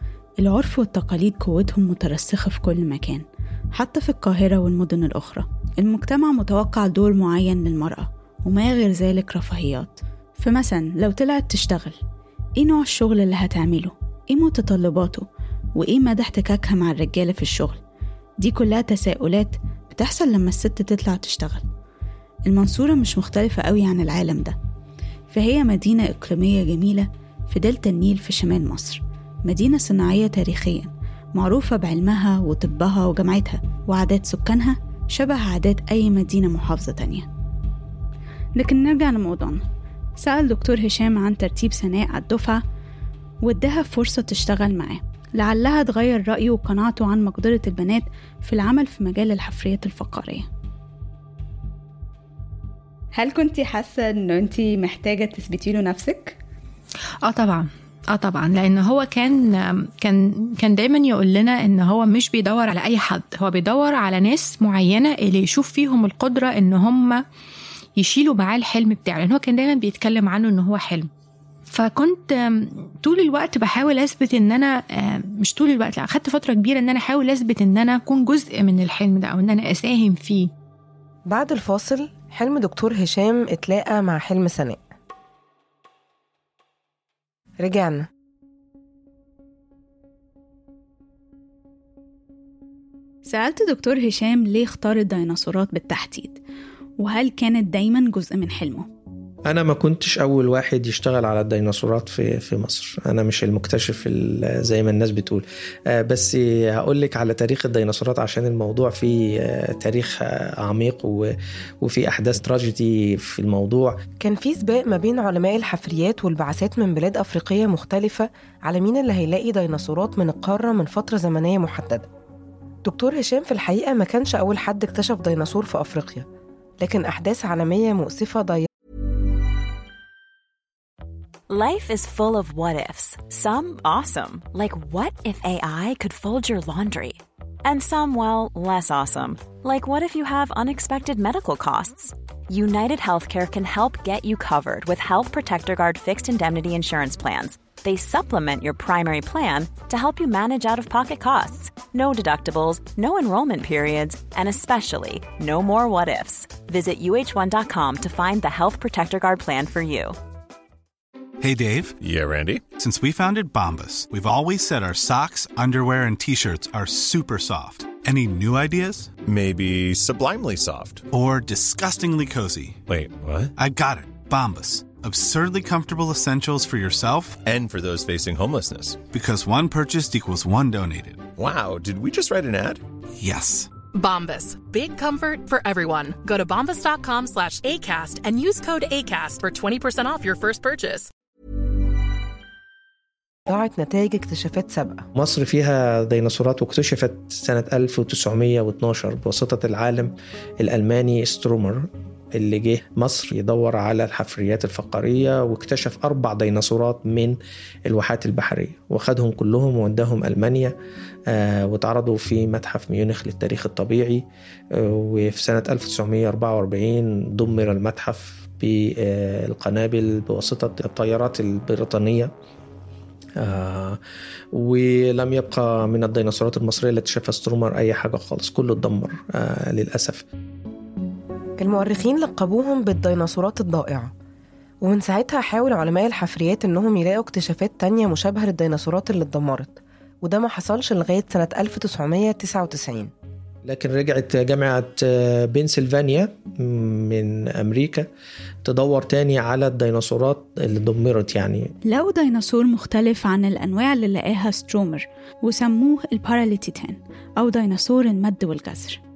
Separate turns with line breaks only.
العرف والتقاليد قوتهم مترسخة في كل مكان حتى في القاهرة والمدن الأخرى. المجتمع متوقع دور معين للمرأة وما غير ذلك رفاهيات. فمثلا لو طلعت تشتغل إيه نوع الشغل اللي هتعمله؟ إيه متطلباته؟ وإيه مدى احتكاكها مع الرجالة في الشغل؟ دي كلها تساؤلات بتحصل لما الست تطلع تشتغل. المنصورة مش مختلفة قوي عن العالم ده. فهي مدينة إقليمية جميلة في دلتا النيل في شمال مصر. مدينة صناعية تاريخيا معروفة بعلمها وطبها وجامعتها وعادات سكانها شبه عادات أي مدينة محافظة تانية. لكن نرجع لموضوعنا. سأل دكتور هشام عن ترتيب سناء على الدفعة واداها فرصة تشتغل معاه. لعلها تغير رأيه وقناعته عن مقدرة البنات في العمل في مجال الحفريات الفقارية هل كنتي حاسة إنه أنتي محتاجة تثبتي له نفسك؟
آه طبعا. آه طبعا. لأن هو كان كان كان دايما يقول لنا إن هو مش بيدور على أي حد. هو بيدور على ناس معينة اللي يشوف فيهم القدرة إن هم يشيلوا معاه الحلم بتاعه. لأن هو كان دايما بيتكلم عنه إن هو حلم. فكنت طول الوقت بحاول أثبت إن أنا مش طول الوقت لأ أخدت فترة كبيرة إن أنا أحاول أثبت إن أنا أكون جزء من الحلم ده أو إن أنا أساهم فيه.
بعد الفاصل حلم دكتور هشام اتلاقى مع حلم سناء. رجعنا.
سألت دكتور هشام ليه اختار الديناصورات بالتحديد وهل كانت دايما جزء من حلمه؟
أنا ما كنتش أول واحد يشتغل على الديناصورات في في مصر. أنا مش المكتشف ال- زي ما الناس بتقول. آه، بس هقول لك على تاريخ الديناصورات عشان الموضوع فيه آه، تاريخ آه، عميق وفي أحداث تراجيدي في الموضوع.
كان في سباق ما بين علماء الحفريات والبعثات من بلاد أفريقية مختلفة على مين اللي هيلاقي ديناصورات من القارة من فترة زمنية محددة. دكتور هشام في الحقيقة ما كانش أول حد اكتشف ديناصور في أفريقيا لكن أحداث عالمية مؤسفة ضيعت
Life is full of what ifs. Some awesome, like what if AI could fold your laundry? And some, well, less awesome, like what if you have unexpected medical costs? United Healthcare can help get you covered with Health Protector Guard fixed indemnity insurance plans. They supplement your primary plan to help you manage out of pocket costs. No deductibles, no enrollment periods, and especially no more what ifs. Visit uh1.com to find the Health Protector Guard plan for you.
Hey, Dave.
Yeah, Randy.
Since we founded Bombus, we've always said our socks, underwear, and t shirts are super soft. Any new ideas?
Maybe sublimely soft.
Or disgustingly cozy?
Wait, what?
I got it. Bombus. Absurdly comfortable essentials for yourself
And for those facing homelessness.
because one purchased equals one donated.
Wow, did we just write an ad?
Yes.
Bombas. Big comfort for everyone. Go to bombas.com slash ACAST and use code ACAST for 20% off your first purchase.
نتائج اكتشافات سابقة.
مصر فيها ديناصورات واكتشفت سنة 1912 بواسطة العالم الألماني سترومر اللي جه مصر يدور على الحفريات الفقارية واكتشف أربع ديناصورات من الواحات البحرية. وخدهم كلهم ووداهم ألمانيا آه، واتعرضوا في متحف ميونخ للتاريخ الطبيعي آه، وفي سنة 1944 دمر المتحف بالقنابل بواسطة الطيارات البريطانية. آه ولم يبقى من الديناصورات المصرية التي شافها سترومر أي حاجة خالص كله اتدمر آه للأسف.
المؤرخين لقبوهم بالديناصورات الضائعة ومن ساعتها حاول علماء الحفريات إنهم يلاقوا اكتشافات تانية مشابهة للديناصورات اللي اتدمرت وده ما حصلش لغاية سنة 1999
لكن رجعت جامعة آه، بنسلفانيا من أمريكا تدور تاني على الديناصورات اللي دمرت يعني.
لقوا ديناصور مختلف عن الأنواع اللي لقاها سترومر وسموه الباراليتيتان أو ديناصور المد والجزر